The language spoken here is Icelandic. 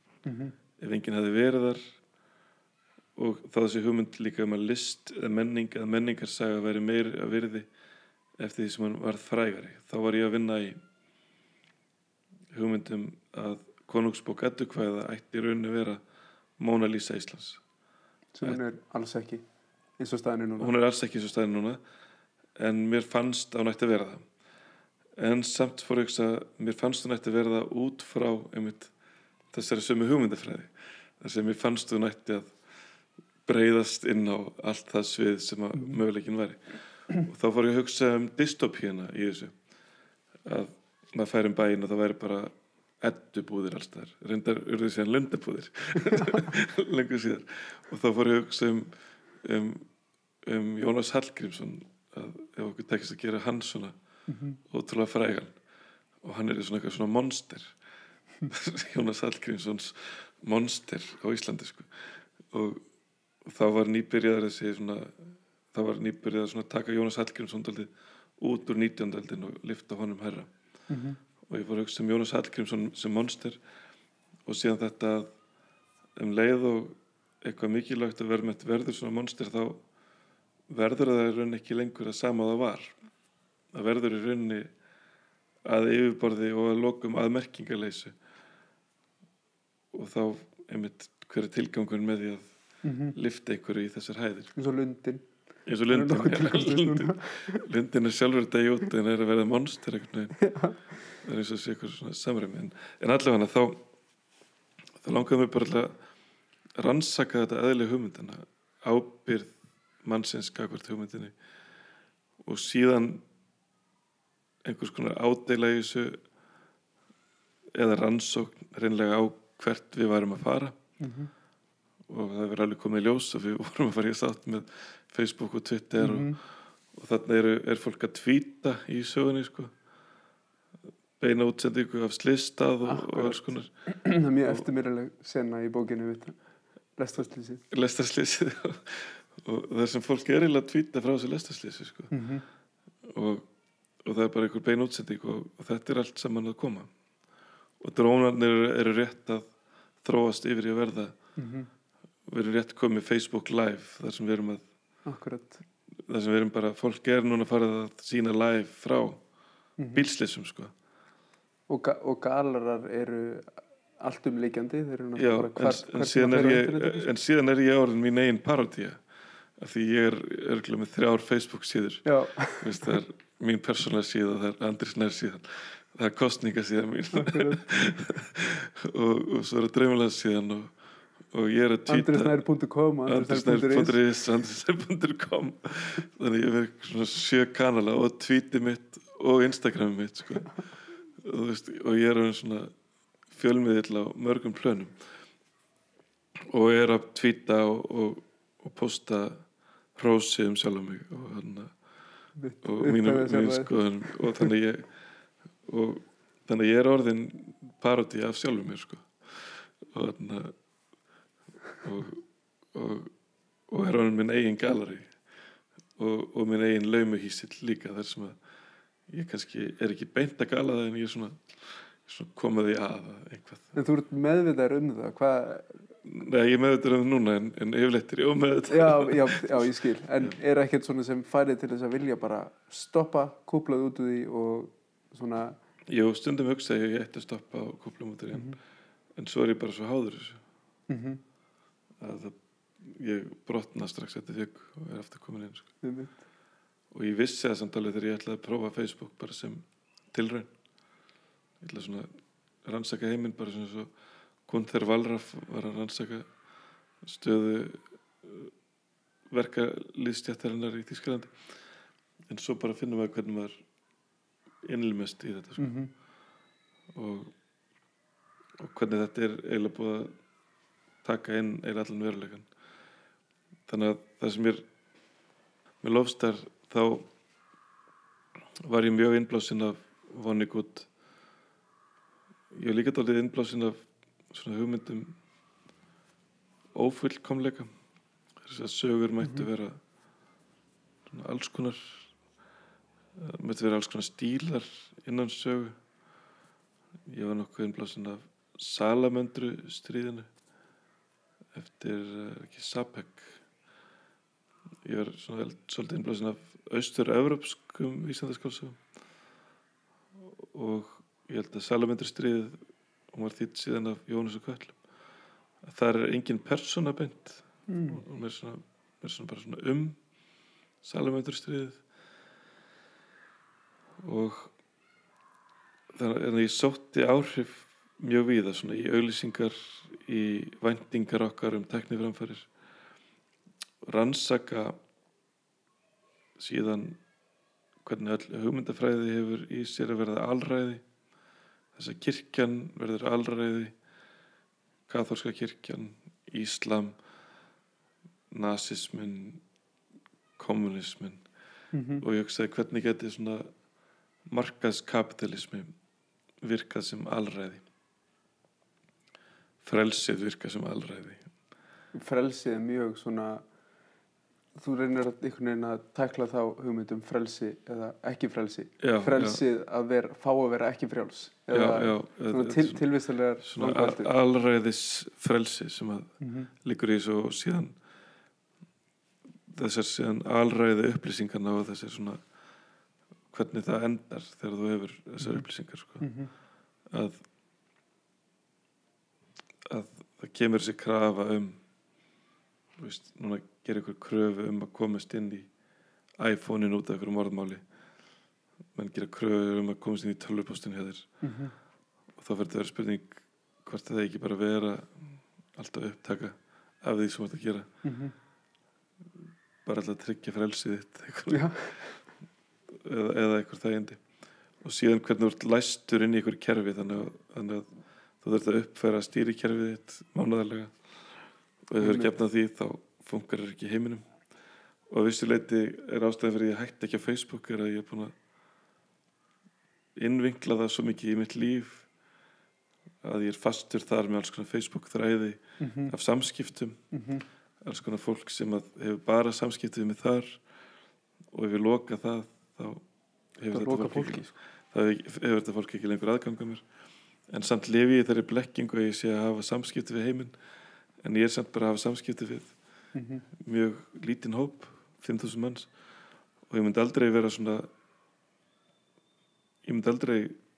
Mm ef enginn hafði verið þar og þá þessi hugmynd líka um að list eða menning eða menningarsaga veri meir að virði eftir því sem hann var frægari. Þá var ég að vinna í hugmyndum að konungsbók eddukvæða ætti í rauninni að vera Móna Lísa Íslands. Sem hún er alls ekki eins og staðinu núna. Hún er alls ekki svo stæðin núna en mér fannst að hún ætti að vera það. En samt fór ég að mér fannst hún ætti að vera það út frá einmitt þessari sömu hugmyndafræði. Þar sem mér fannst hún ætti að breyðast inn á allt það svið sem að möguleikin væri. Og þá fór ég að hugsa um dystopíuna í þessu. Að maður færi um bæinn og það væri bara eddubúðir alls þar reyndar urðu síðan lundabúðir lengur síðan og þá fór ég að hugsa um, um, um Jónas Hallgrímsson að ef okkur tekist að gera hann svona Mhm. ótrúlega frægan og hann er svona eitthvað svona monster Jónas Hallgrímssons monster á Íslandi sko. og, og þá var nýbyrjaður þessi svona þá var nýbyrjaður svona að taka Jónas Hallgrímsson daldið út úr 19. aldin og lifta honum herra Mhm. og ég fór að hugsa um Jónas Hallgrímsson sem monster og síðan þetta um leið og eitthvað mikilvægt að verður svona monster þá verður það í rauninni ekki lengur að sama það var. Það verður í rauninni að yfirborði og að lokum að merkingarleysu. Og þá einmitt hver er tilgangur með því að Mhm. lifta einhverju í þessar hæðir? Eins og lundin eins og lundin, lundin, lundin er sjálfur degja út en er að verða monster það er eins og sé eitthvað svona samræmi en, en allavega þá þá langaðum við bara að rannsaka þetta eðli hugmyndina ábyrð mannsins gagvart hugmyndinni. Og síðan einhvers konar ádeila í þessu eða rannsókn reynlega á hvert við varum að fara. Mhm. og það verður alveg komið í ljós og við vorum að fara í sátt með Facebook og Twitter og, Mhm. og þarna eru, er fólk að tvíta í sögunni sko. Beina útsendingu af slistað og, og alls konar. Það er mjög eftirmyrileg sena í bókinu lestarslýsið lestarslýsið og, það sem fólk er eiginlega að tvíta frá þessu lestarslýsi sko Mhm. og, og það er bara einhver bein útsending og, og þetta er allt saman að koma og drónarnir eru, eru rétt að þróast yfir í að verða Mhm. við erum rétt komið Facebook Live þar sem við erum að akkurat þar sem við erum bara, fólk er núna farið að sína live frá Mhm. bílslýsum sko og, ga og galarar eru allt um náttúrulega en, en, ég en síðan er ég orðin mín eigin parodía af því ég er örgulega með þrjár Facebook síður. Já, Veist, það er mín persónlega síða það er Andris Nær síðan. Það er kostninga síðan mín. Og, og svo er það draumalega síðan og, og ég er að tvíta andresnær.is andrisnær.is andrisnær.com þannig ég verð svona sjö kanala og tvíti mitt og Instagrami mitt sko. og, veist, og ég er orðinn svona fjölmiðill á mörgum plönum. Og er að tvíta og, og, og posta hrósi um sjálf mig og, hana, og mínu, mínu skoðun. Og þannig ég og þannig ég er orðin parodi af sjálfum mér sko. Og þannig að og, og, og er orðin minn eigin galari og, og minn eigin laumuhísill líka þar sem að ég kannski er ekki beint að gala það en ég er svona, svona komaði að einhvað en þú ert meðvitaður um það. Hvað, Nei, ég er meðvitað um núna en, en yfirleitt er ég ómeðvitað já, já, já, ég skil. En er ekkert svona sem færið til þess að vilja bara stoppa, kúplað út úr því og svona Jú, stundum hugsa ég að ég ætti að stoppa og kúpla mútur en, en svo er ég bara svo háður þessu. Mm að það, ég brotna strax eftir vik og er aftur komin inn sko. -hmm. og ég vissi það samt alveg þegar ég ætlaði að prófa Facebook bara sem tilraun. Ég ætlaði svona að rannsaka heiminn bara svona svo Gunther Wallraff var að rannsaka stöðu verkalýðstjættarinnar í Þísklandi en svo bara finnum maður hvernig maður innlumest í þetta sko. mm og, og hvernig þetta er eiginlega búið að taka inn eiginlega allan veruleikan þannig að það sem er með lofstar þá var ég mjög innblásinn af Vonnegut. Ég var líka dálítið innblásinn af svona hugmyndum ófullkomleika. Þess að sögur mættu Mhm. vera svona alls konar það mættu vera alls konar stílar innan sögu. Ég var nokkuð innblásinn af Salamöndru stríðinu eftir uh, ekki Sapek. Ég var svona vel, svolítið innblásinn af austur-evrópskum vísendaskálsögum og ég held að Salamöndru stríðið hún var þýtt síðan af Jónas og Köllum það er engin persóna beint mm. mér er svona, er svona bara svona um Salamöndru stríðið og þannig að ég sótti áhrif mjög víða svona í auglýsingar í væntingar okkar um tekniframfærir rannsaka síðan hvernig öll hugmyndafræði hefur í sér að verða alræði þess að kirkjan verður alræði katholska kirkjan Íslam nasismin kommunismin Mm og ég hugsaði hvernig geti svona markaðskapitalismi virkað sem alræði? Frelsið virkað sem alræði. Frelsið er mjög svona þú reynir einhvern veginn að tækla þá hugmyndum frelsi eða ekki frelsi já, frelsið að vera, fá að vera ekki frjáls já, eða já, já, svona til, svona, tilvistilegar svona alræðis frelsi sem að mm -hmm. liggur í og síðan þessar síðan alræði upplýsingarna og þessar svona hvernig það endar þegar þú hefur þessar Mhm. upplýsingar sko. Mm -hmm. að að það kemur þessi krafa um þú veist, núna gerir ykkur kröfu um að komast inn í iPhone-in út af ykkur morðmáli menn gera kröfu um að komast inn í tölvupostun hjá þér. Mhm. og þá verður það vera spurning hvort það ekki bara vera alltaf upptaka af því sem þú ert að gera. Mhm. bara alltaf tryggja frelsið þitt eða, eða eitthvað þægindi. Og síðan hvernig þú ert læstur inn í ykkur kerfi þannig að, þannig að þú þurft að uppfæra stýrikerfið þitt mánaðarlega. Og ef þú verður Einmitt. gefna því þá funkar ekki í heiminum og að vissu leiti er ástæðan fyrir að ég hætti ekki á Facebook er að ég er búin að innvinkla það svo mikið í mitt líf að ég er fastur þar með alls konar Facebook þræði Mhm. af samskiptum Mhm. alls konar fólk sem hefur bara samskiptið með þar og ef ég loka það þá hefur það þetta fólk ekki, sko. það hefur þetta fólk ekki lengur aðganga mér en samt lifi ég í þeirri blekkingu að ég sé að hafa samskipti við heiminn en ég er samt bara að hafa samskipti við Mhm. mjög lítinn hóp 5.000 manns og ég myndi aldrei vera svona ég myndi aldrei